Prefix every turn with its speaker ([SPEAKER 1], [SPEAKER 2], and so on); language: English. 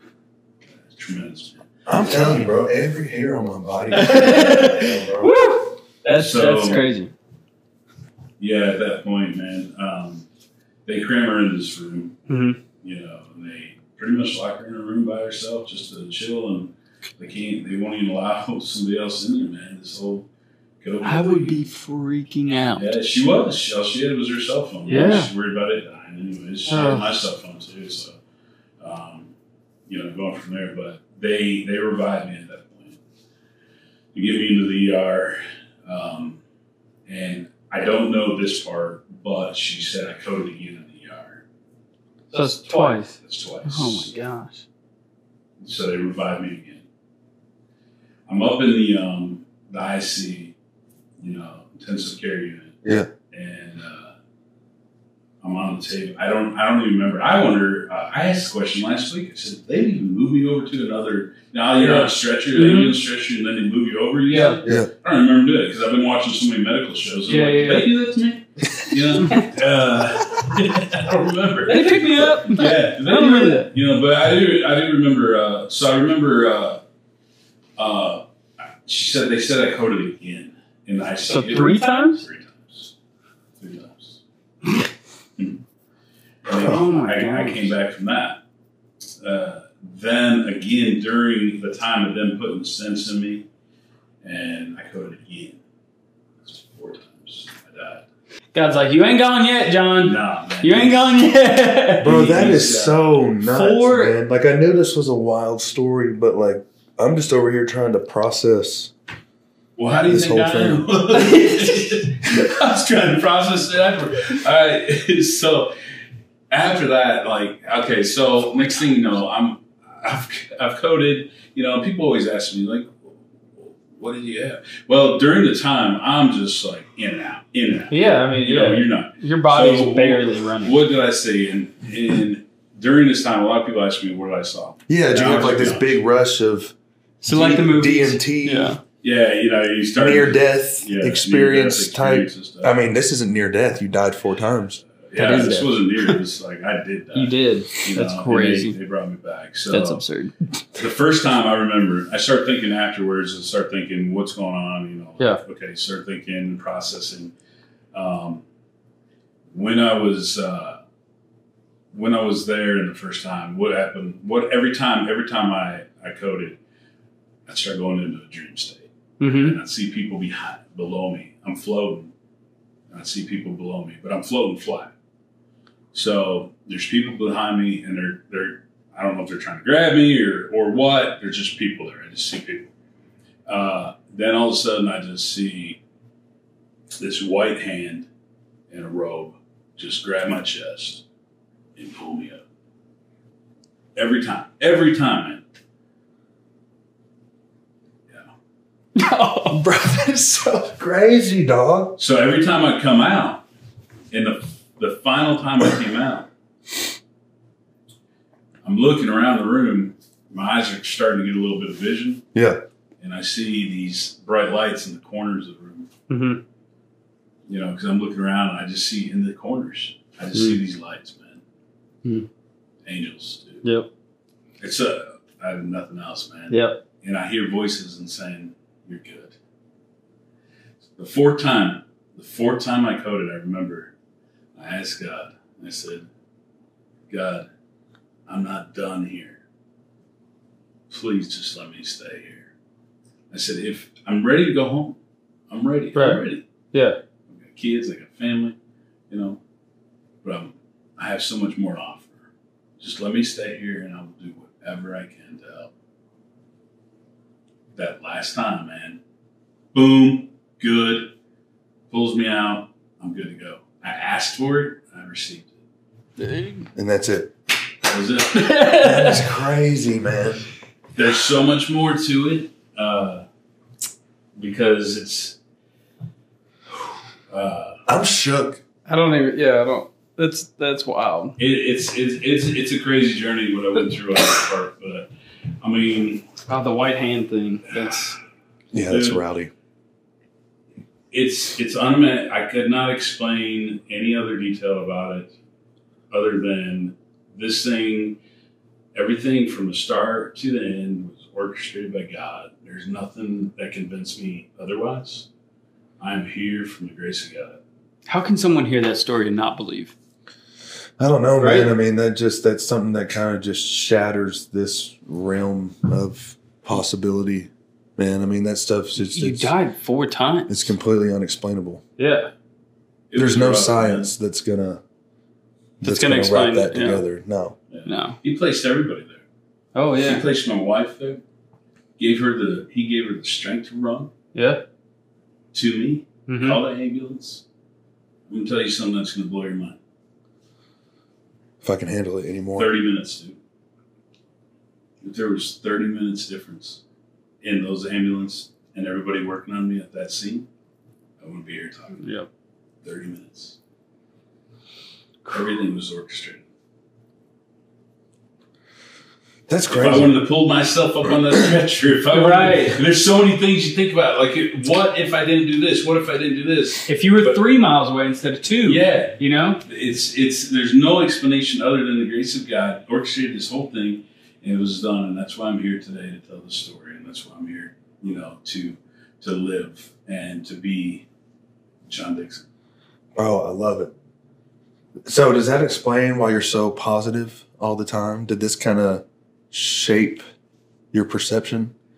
[SPEAKER 1] tremendous. man.
[SPEAKER 2] I'm telling you, bro, every hair on my body. bro.
[SPEAKER 3] Woo! That's
[SPEAKER 1] So-
[SPEAKER 3] that's crazy.
[SPEAKER 1] Yeah, at that point, man, um, they cram her in this room.
[SPEAKER 3] Mm-hmm.
[SPEAKER 1] you know, and they pretty much lock her in a room by herself just to chill, and they can't, they won't even allow somebody else in there, man. This whole COVID.
[SPEAKER 3] I would
[SPEAKER 1] thing.
[SPEAKER 3] be freaking out.
[SPEAKER 1] Yeah, she was. She, all she had was her cell phone.
[SPEAKER 3] Yeah.
[SPEAKER 1] She's worried about it dying, anyways. She
[SPEAKER 3] Oh.
[SPEAKER 1] had my cell phone too, so um, you know, going from there. But they they revived me at that point. They get me into the ER, um, and I don't know this part, but she said I coded again in the ER.
[SPEAKER 3] That's twice.
[SPEAKER 1] That's twice.
[SPEAKER 3] Oh my gosh.
[SPEAKER 1] so they revived me again. I'm up in the um, the IC, you know, intensive care unit.
[SPEAKER 2] Yeah.
[SPEAKER 1] And uh, I'm on the table. I don't. I don't even remember. I wonder. Uh, I asked the question last week. I said they didn't even move me over to another. Now you're on a stretcher. They
[SPEAKER 3] Mhm.
[SPEAKER 1] didn't stretch you, and then they move you over. You
[SPEAKER 3] Yeah.
[SPEAKER 2] Yeah.
[SPEAKER 1] I don't remember doing it because I've been watching so many medical shows. I'm
[SPEAKER 3] Yeah,
[SPEAKER 1] like,
[SPEAKER 3] yeah,
[SPEAKER 1] They do that to me. Yeah. uh, I don't remember
[SPEAKER 3] They picked me up.
[SPEAKER 1] yeah,
[SPEAKER 3] I don't remember that.
[SPEAKER 1] You know, but I do. I do remember. Uh, so I remember. Uh, uh, she said they said I coded again, and I
[SPEAKER 3] So
[SPEAKER 1] said
[SPEAKER 3] three times?
[SPEAKER 1] Three times. Three times.
[SPEAKER 3] Oh my
[SPEAKER 1] I, I
[SPEAKER 3] gosh.
[SPEAKER 1] came back from that. Uh, then again, during the time of them putting sense in me, and I coded again. That's four times. I died.
[SPEAKER 3] God's like, you ain't gone yet, John.
[SPEAKER 1] Nah, man.
[SPEAKER 3] You ain't gone yet.
[SPEAKER 2] Bro, that is so nuts,
[SPEAKER 3] Four-
[SPEAKER 2] man. Like I knew this was a wild story, but like I'm just over here trying to process.
[SPEAKER 1] Well, how do you
[SPEAKER 2] This
[SPEAKER 1] think
[SPEAKER 2] whole
[SPEAKER 1] I am? I was trying to process it after. All right, so after that, like, okay, so next thing you know, I'm I've, I've coded. You know, people always ask me like, what did you have? Well, during the time, I'm just like in and out, in and out.
[SPEAKER 3] Yeah, I mean,
[SPEAKER 1] You
[SPEAKER 3] yeah,
[SPEAKER 1] know, you're not.
[SPEAKER 3] your body's
[SPEAKER 1] So-
[SPEAKER 3] barely running.
[SPEAKER 1] What did I say? And and during this time, a lot of people ask me what did I saw.
[SPEAKER 2] Yeah, do you
[SPEAKER 1] Yeah,
[SPEAKER 2] have like this
[SPEAKER 1] yeah.
[SPEAKER 2] big rush of
[SPEAKER 3] so like the movies,
[SPEAKER 2] DMT,
[SPEAKER 3] Yeah.
[SPEAKER 1] Yeah, you know, you start
[SPEAKER 2] near death
[SPEAKER 1] yeah,
[SPEAKER 2] experience type?
[SPEAKER 1] type.
[SPEAKER 2] I mean, this isn't near death. You died four times.
[SPEAKER 1] yeah,
[SPEAKER 3] that is
[SPEAKER 1] this
[SPEAKER 3] death.
[SPEAKER 1] wasn't near. It was like I did that.
[SPEAKER 3] you did. That's crazy.
[SPEAKER 1] They, they brought me back. So
[SPEAKER 3] That's absurd.
[SPEAKER 1] the first time I remember, I start thinking afterwards and start thinking what's going on, you know. like,
[SPEAKER 3] Yeah.
[SPEAKER 1] Okay, start thinking and processing. Um, when I was uh, when I was there in the first time, what happened? What every time, every time I I coded, I start going into a dream state
[SPEAKER 3] hmm
[SPEAKER 1] and I see people behind below me. I'm floating, and I see people below me, but I'm floating flat. So there's people behind me, and they're they're I don't know if they're trying to grab me or or what. There's just people there. I just see people. Uh, then all of a sudden, I just see this white hand in a robe just grab my chest and pull me up. Every time, every time, man.
[SPEAKER 3] Oh,
[SPEAKER 2] Bro, that's so crazy, dog.
[SPEAKER 1] So every time I come out, and the the final time I came out, I'm looking around the room. My eyes are starting to get a little bit of vision,
[SPEAKER 2] Yeah.
[SPEAKER 1] and I see these bright lights in the corners of the room.
[SPEAKER 3] hmm
[SPEAKER 1] You know, because I'm looking around, and I just see in the corners. I just see these lights, man.
[SPEAKER 3] Mm.
[SPEAKER 1] Angels, dude.
[SPEAKER 3] Yep.
[SPEAKER 1] It's a. I have nothing else, man.
[SPEAKER 3] Yep.
[SPEAKER 1] and I hear voices and saying, "You're good." The fourth time, the fourth time I coded, I remember, I asked God. I said, "God, I'm not done here. Please just let me stay here." I said, "If I'm ready to go home, I'm ready.
[SPEAKER 3] Right.
[SPEAKER 1] I'm ready.
[SPEAKER 3] Yeah.
[SPEAKER 1] I've got kids. I got family. You know, but I'm, I have so much more to offer. Just let me stay here, and I will do whatever I can to help." that last time, man. Boom, good, pulls me out. I'm good to go. I asked for it, I received it.
[SPEAKER 2] And that's it.
[SPEAKER 1] That was it.
[SPEAKER 2] That is crazy, man.
[SPEAKER 1] There's so much more to it uh, because it's. Uh,
[SPEAKER 2] I'm shook.
[SPEAKER 3] I don't even. Yeah, I don't. That's that's wild.
[SPEAKER 1] it, it's, it's it's it's a crazy journey what I went through on that part, but I mean
[SPEAKER 3] Oh, the white hand thing. That's
[SPEAKER 2] Yeah, that's
[SPEAKER 1] Dude.
[SPEAKER 2] rowdy.
[SPEAKER 1] it's it's unmet. I could not explain any other detail about it other than this thing. Everything from the start to the end was orchestrated by God. There's nothing that convinced me otherwise. I'm here from the grace of God.
[SPEAKER 3] how can someone hear that story and not believe?
[SPEAKER 2] I don't know,
[SPEAKER 3] Right?
[SPEAKER 2] man. I mean, that just that's something that kind of just shatters this realm of possibility, man. I mean, that stuff's just
[SPEAKER 3] you
[SPEAKER 2] it's,
[SPEAKER 3] died four times.
[SPEAKER 2] it's completely unexplainable.
[SPEAKER 3] Yeah.
[SPEAKER 1] It
[SPEAKER 2] There's
[SPEAKER 1] was
[SPEAKER 2] no
[SPEAKER 1] rough, man.
[SPEAKER 2] science that's gonna
[SPEAKER 3] That's gonna
[SPEAKER 2] wrap
[SPEAKER 3] explain it,
[SPEAKER 2] that
[SPEAKER 3] yeah.
[SPEAKER 2] together. No,
[SPEAKER 3] No.
[SPEAKER 1] He placed everybody there.
[SPEAKER 3] Oh
[SPEAKER 1] He
[SPEAKER 3] yeah.
[SPEAKER 1] placed my wife there. Gave her the. He gave her the strength to run
[SPEAKER 3] Yeah.
[SPEAKER 1] to me.
[SPEAKER 3] hmm
[SPEAKER 1] Call the ambulance. I'm gonna tell you something that's gonna blow your mind.
[SPEAKER 2] if I can handle it anymore,
[SPEAKER 1] 30 minutes, dude. If there was 30 minutes difference in those ambulance and everybody working on me at that scene, I wouldn't be here talking.
[SPEAKER 3] Yeah.
[SPEAKER 1] 30 minutes. Everything was orchestrated.
[SPEAKER 2] that's
[SPEAKER 1] If I
[SPEAKER 2] crazy.
[SPEAKER 1] wanted to pull myself up on that stretcher, if I wanted,
[SPEAKER 3] Right.
[SPEAKER 1] and there's so many things you think about. Like, it- what if I didn't do this? What if I didn't do this?
[SPEAKER 3] If you were
[SPEAKER 1] But-
[SPEAKER 3] three miles away instead of two.
[SPEAKER 1] Yeah,
[SPEAKER 3] You know.
[SPEAKER 1] it's it's there's no explanation other than the grace of God orchestrated this whole thing and it was done and that's why I'm here today to tell the story and that's why I'm here you know to to live and to be John Dixon
[SPEAKER 2] Oh, I love it. So, does that explain why you're so positive all the time? Did this kind of shape your perception?